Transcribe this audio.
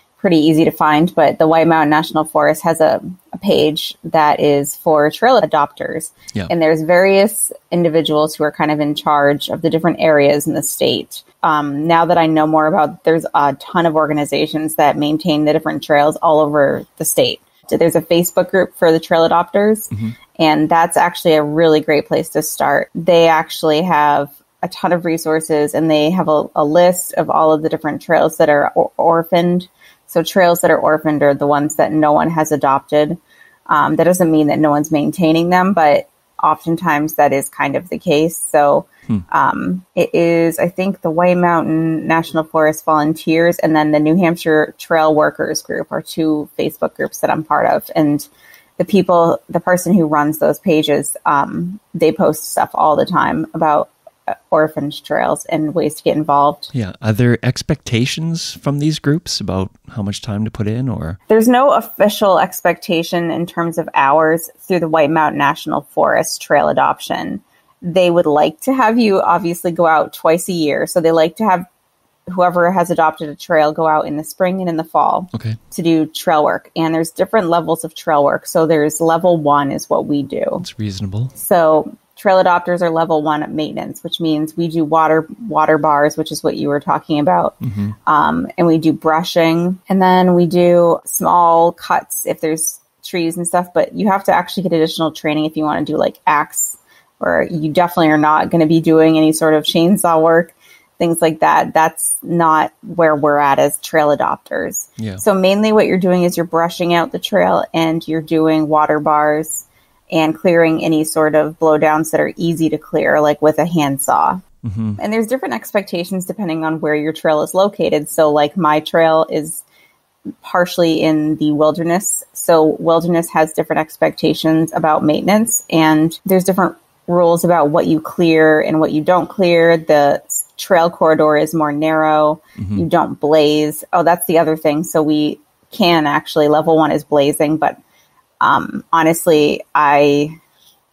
pretty easy to find. But the White Mountain National Forest has a, a page that is for trail adopters. Yeah. And there's various individuals who are kind of in charge of the different areas in the state. Um, now that I know more about, there's a ton of organizations that maintain the different trails all over the state. So there's a Facebook group for the trail adopters, and that's actually a really great place to start. They actually have a ton of resources, and they have a, a list of all of the different trails that are or- orphaned. So trails that are orphaned are the ones that no one has adopted. Um, that doesn't mean that no one's maintaining them, but oftentimes that is kind of the case. So um, it is, I think, the White Mountain National Forest Volunteers and then the New Hampshire Trail Workers Group are two Facebook groups that I'm part of. And the people, the person who runs those pages, um, they post stuff all the time about uh, orphaned trails and ways to get involved. yeah. Are there expectations from these groups about how much time to put in or? There's no official expectation in terms of hours through the White Mountain National Forest trail adoption. They would like to have you obviously go out twice a year. So they like to have whoever has adopted a trail go out in the spring and in the fall Okay. to do trail work. And there's different levels of trail work. So there's level one is what we do. It's reasonable. So trail adopters are level one maintenance, which means we do water water bars, which is what you were talking about, um, and we do brushing, and then we do small cuts if there's trees and stuff. But you have to actually get additional training if you want to do like axe, or you definitely are not going to be doing any sort of chainsaw work, things like that. That's not where we're at as trail adopters. Yeah. So mainly what you're doing is you're brushing out the trail and you're doing water bars and clearing any sort of blowdowns that are easy to clear, like with a handsaw. Mm-hmm. And there's different expectations depending on where your trail is located. So, like my trail is partially in the wilderness. So, wilderness has different expectations about maintenance, and there's different rules about what you clear and what you don't clear. The trail corridor is more narrow. Mm-hmm. You don't blaze. Oh, that's the other thing. So, we can actually, level one is blazing, but um, honestly, I